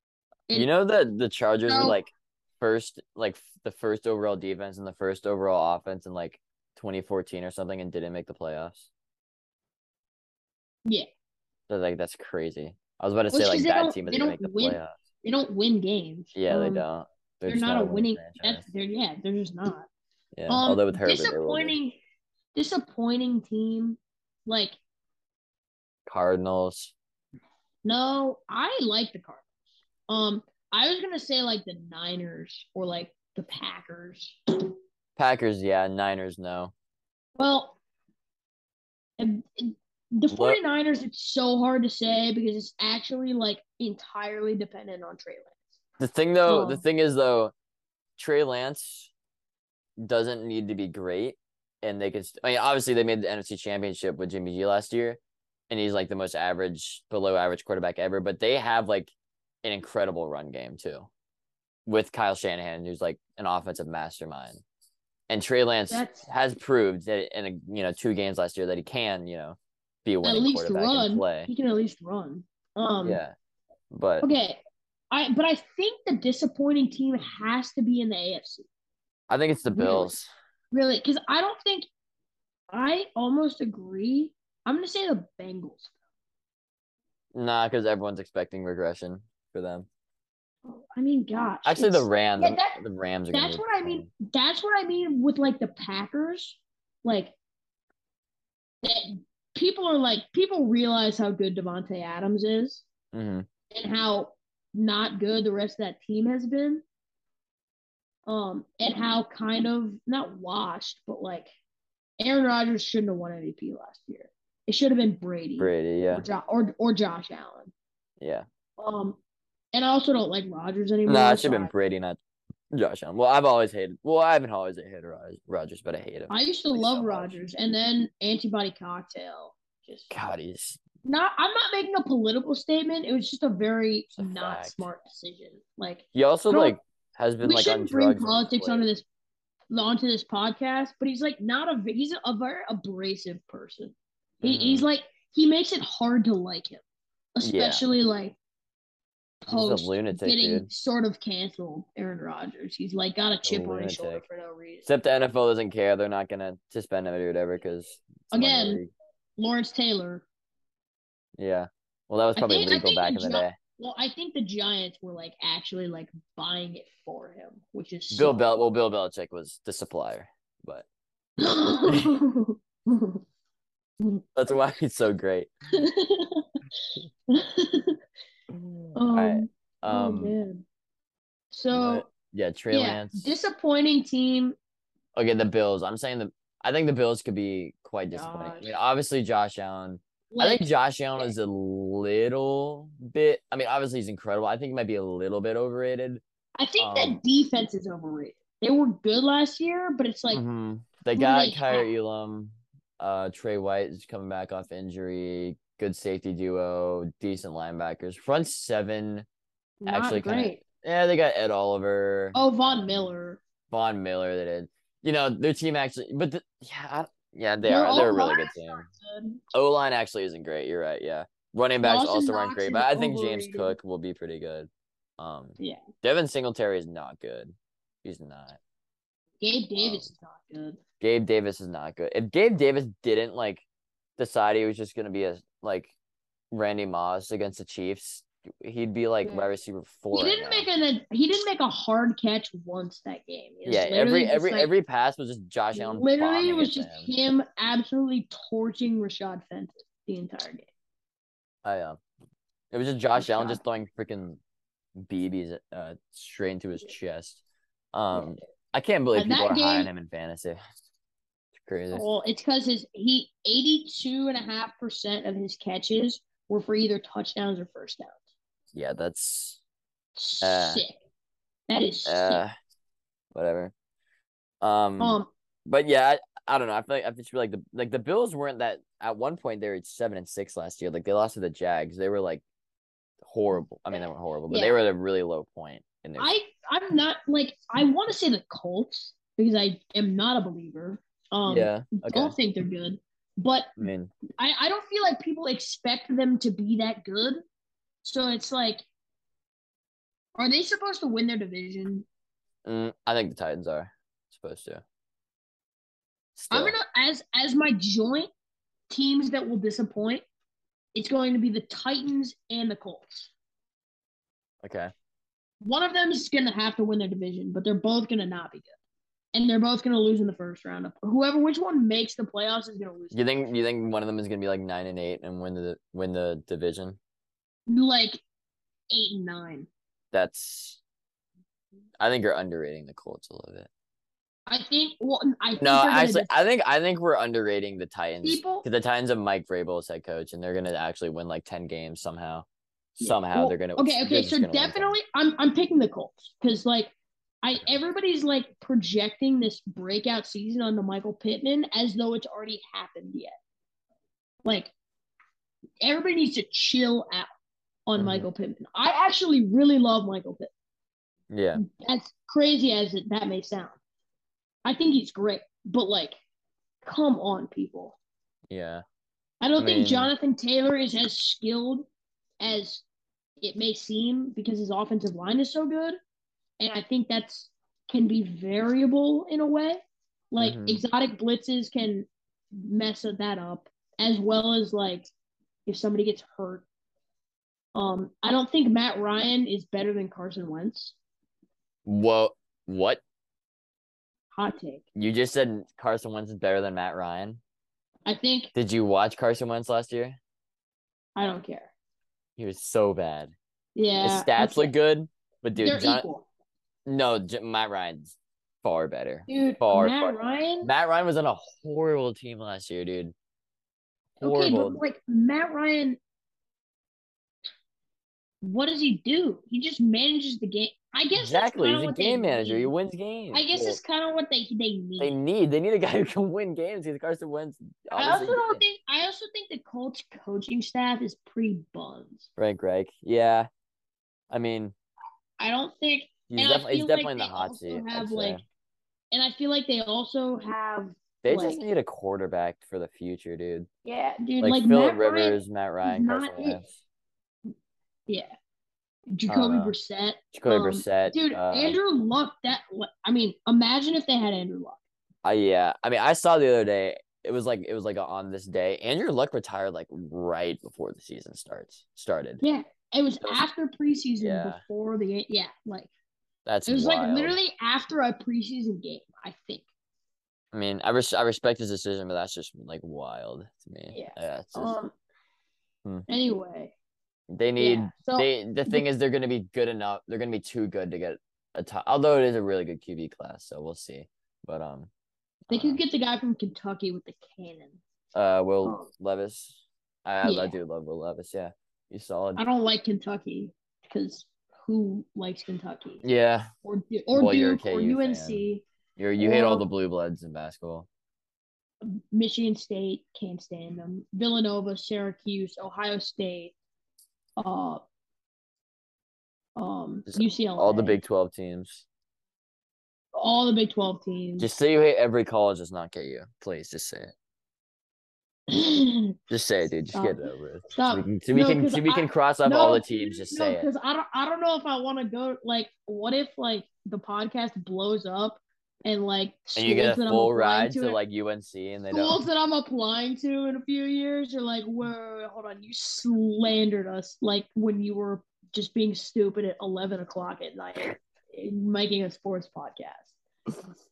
It- you know that the Chargers were No. like first, like f- the first overall defense and the first overall offense in like 2014 or something, and didn't make the playoffs. Yeah. So, like that's crazy. I was about to Well, say like 'cause they bad don't- team they is gonna don't make the win. playoffs. they don't win games. Yeah, they Um, don't. They're, just not, a winning. franchise. That's they're yeah, they're just not. yeah. Um, Although with Herbert, they will be. disappointing, disappointing team. Like Cardinals. no, I like the Cardinals. Um, I was gonna say like the Niners or like the Packers. Packers, yeah. Niners, no. Well, and- and the What- 49ers, it's so hard to say because it's actually like entirely dependent on Trey Lance. The thing though, the Oh. thing is though, Trey Lance doesn't need to be great, and they can. St- I mean, obviously they made the NFC Championship with Jimmy G last year, and he's like the most average, below average quarterback ever. But they have like an incredible run game too, with Kyle Shanahan, who's like an offensive mastermind, and Trey Lance That's- has proved that in a, you know two games last year that he can you know be a At winning least quarterback and run. play. He can at least run. Um, yeah, but Okay. I but I think the disappointing team has to be in the AFC. I think it's the Really? Bills. Really, because I don't think I almost agree. I'm gonna say the Bengals. Nah, because everyone's expecting regression for them. I mean, gosh. Actually, the it's- Rams, yeah, that- the Rams are. gonna That's be what I mean. That's what I mean with like the Packers. Like that people are like people realize how good Devonte Adams is Mhm. and how not good the rest of that team has been. Um, and how kind of not washed, but like Aaron Rodgers shouldn't have won MVP last year. It should have been Brady, Brady, Or, yeah, jo- or or Josh Allen. yeah. Um, and I also don't like Rodgers anymore. Nah, it should so have been Brady, not Josh Allen. Well, I've always hated. Well, I haven't always hated Rod- Rodgers, but I hate him. I used to Like, so love much. Rodgers, and then antibody cocktail. Just God, he's not. I'm not making a political statement. It was just a very a not fact. smart decision. Like he also I don't- like has been we like on shouldn't bring drugs. politics onto this onto this podcast. But he's like not a. He's a very abrasive person. He, Mm-hmm. He's like he makes it hard to like him, especially like He's post a lunatic, getting dude. sort of canceled. Aaron Rodgers. He's like got a chip on his shoulder lunatic. for no reason. Mm-hmm. Except the NFL doesn't care. They're not gonna suspend him or whatever because Again, Lawrence Taylor. yeah. Well, that was I probably think- I legal think back the in the Gi- day. Well, I think the Giants were like actually like buying it for him, which is Bill so- Bel well, Bill Belichick was the supplier, but that's why he's so great. um, All right. oh, Um, man. So yeah, Trey yeah, Lance. disappointing team. okay, the Bills. I'm saying the. I think the Bills could be quite disappointing. I mean, Josh. obviously Josh Allen. I Like, think Josh Allen is a little bit. I mean, obviously he's incredible. I think he might be a little bit overrated. I think um, that defense is overrated. They were good last year, but it's like Mhm. they who do got they Kyrie Elam. Uh, Trey White is coming back off injury. Good safety duo. Decent linebackers. Front seven. not actually kinda- great. Yeah, they got Ed Oliver. Oh, Von Miller. Von Miller. They did. You know their team actually, but the, yeah, I, yeah, they Their are. They're a O really line good team. Um, O line actually isn't great. You're right. Yeah, running backs Dawson also Knox aren't great, is but I think James overrated. Cook will be pretty good. Um, Yeah. Devin Singletary is not good. He's not. Gabe Davis is not good. Gabe Davis is not good. If Gabe Davis didn't like decide he was just gonna be a like Randy Moss against the Chiefs, he'd be like Yeah. wide receiver four. He right didn't now. make an he didn't make a hard catch once that game. It was Yeah, literally every just, every like- every pass was just Josh Allen. literally it bombing was it just to him. him absolutely torching Rashad Fenton the entire game. I um, it was just Josh Allen God. just throwing freaking BBs uh straight into his Yeah. chest. Um, I can't believe And people are that high on game- Oh. him in fantasy. It's crazy. Well, it's because his he eighty two and a half percent of his catches were for either touchdowns or first downs. Yeah, that's Uh, sick. That is sick. Uh, whatever. Um, Um, but yeah, I, I don't know. I feel like I feel like the like the Bills weren't that at one point they were seven and six last year. Like they lost to the Jags. They were like horrible. I mean, they weren't horrible, but they Yeah. were at a really low point in their. I I'm not like I want to say the Colts because I am not a believer. Um, yeah. Okay. don't think they're good, but I mean, I, I don't feel like people expect them to be that good. So it's like, are they supposed to win their division? mm, I think the Titans are supposed to. I'm Still. gonna as as my joint teams that will disappoint. It's going to be the Titans and the Colts. Okay. One of them is gonna have to win their division, but they're both gonna not be good, and they're both gonna lose in the first round. Whoever, which one makes the playoffs is gonna lose. You think you think one of them is gonna be like nine and eight and win the win the division? Like eight and nine. That's. I think you're underrating the Colts a little bit. I think. Well, I think No, they're gonna actually, dis- I think I think we're underrating the Titans. People- 'Cause the Titans have Mike Vrabel as head coach, and they're gonna actually win like ten games somehow. Yeah. Somehow Well, they're gonna. Okay, they're okay, just so gonna win 10. definitely I'm I'm picking the Colts because like I everybody's like projecting this breakout season on the Michael Pittman as though it's already happened yet. Like everybody needs to chill out on Mhm. Michael Pittman. I actually really love Michael Pittman. Yeah, As crazy as it, that may sound. I think he's great, but like come on people. yeah, I don't I think mean- Jonathan Taylor is as skilled as it may seem because his offensive line is so good. And I think that's can be variable in a way. Like Mhm. exotic blitzes can mess that up, as well as like if somebody gets hurt. Um, I don't think Matt Ryan is better than Carson Wentz. Whoa, what Hot take. you just said? Carson Wentz is better than Matt Ryan. I think Did you watch Carson Wentz last year? I don't care. He was so bad. Yeah, His stats okay. look good, but they're dude, John, equal. no, J- Matt Ryan's far better. Dude, far, Matt far- Ryan. Matt Ryan was on a horrible team last year, dude. Okay, Horrible. but like Matt Ryan, what does he do? He just manages the game. I guess that's exactly. kinda He's a what they game manager. He need. wins games. I guess Well, that's kind of what they they need. they need. They need a guy who can win games because Carson Wentz. I also obviously don't can't. think. I also think the Colts coaching staff is pretty buns. Frank Reich. Yeah, I mean, I don't think. he's and I definitely he's feel definitely like in the they hot also seat. I'd have, say. like, And I feel like they also have. they just like- need a quarterback for the future, dude. Yeah, dude. Like, Like, Philip Matt Ryan, Rivers, Matt Ryan, not e Carson it. Wentz, yeah. Jacoby know. Brissett, Jacoby Um, Brissett. dude. uh, Andrew Luck. That. I mean, imagine if they had Andrew Luck. uh, yeah, I mean, I saw the other day. It was like it was like a, on this day. Andrew Luck retired like right before the season starts started. Yeah, it was Those- after preseason Yeah. before the game. Yeah, like That's it was wild. like literally after a preseason game, I think. I mean, I res- I respect his decision, but that's just like wild to me. Yeah. it's just- Um. Hmm. Anyway, they need yeah. So they the thing is they're going to be good enough. They're going to be too good to get a top. Although it is a really good QB class, so we'll see. But um, they uh, could get the guy from Kentucky with the cannon. uh Will um, Levis. I, I yeah. do love Will Levis. Yeah, he's solid. I don't like Kentucky because who likes Kentucky Yeah, or Du- or Well, you're a Duke or KU fan. UNC, you're you hate all Or- the blue bloods in basketball. Michigan State can't stand them, Villanova, Syracuse, Ohio State, uh, um, Just UCLA, All the Big Twelve teams. all the Big Twelve teams. Just say you hate every college that's not KU. Please, just say it. Just say it, dude. Just get it Stop. over with. So Stop. we can so we No, can 'cause so we I- can cross off no, all the teams. Just say it. because I don't, I don't know if I want to go. Like, what if like the podcast blows up and like And you get a schools that I'm full applying ride to in- like UNC, and they don't. schools that I'm applying to in a few years are like, wait, wait, wait, hold on, you slandered us like when you were just being stupid at 11 o'clock at night making a sports podcast.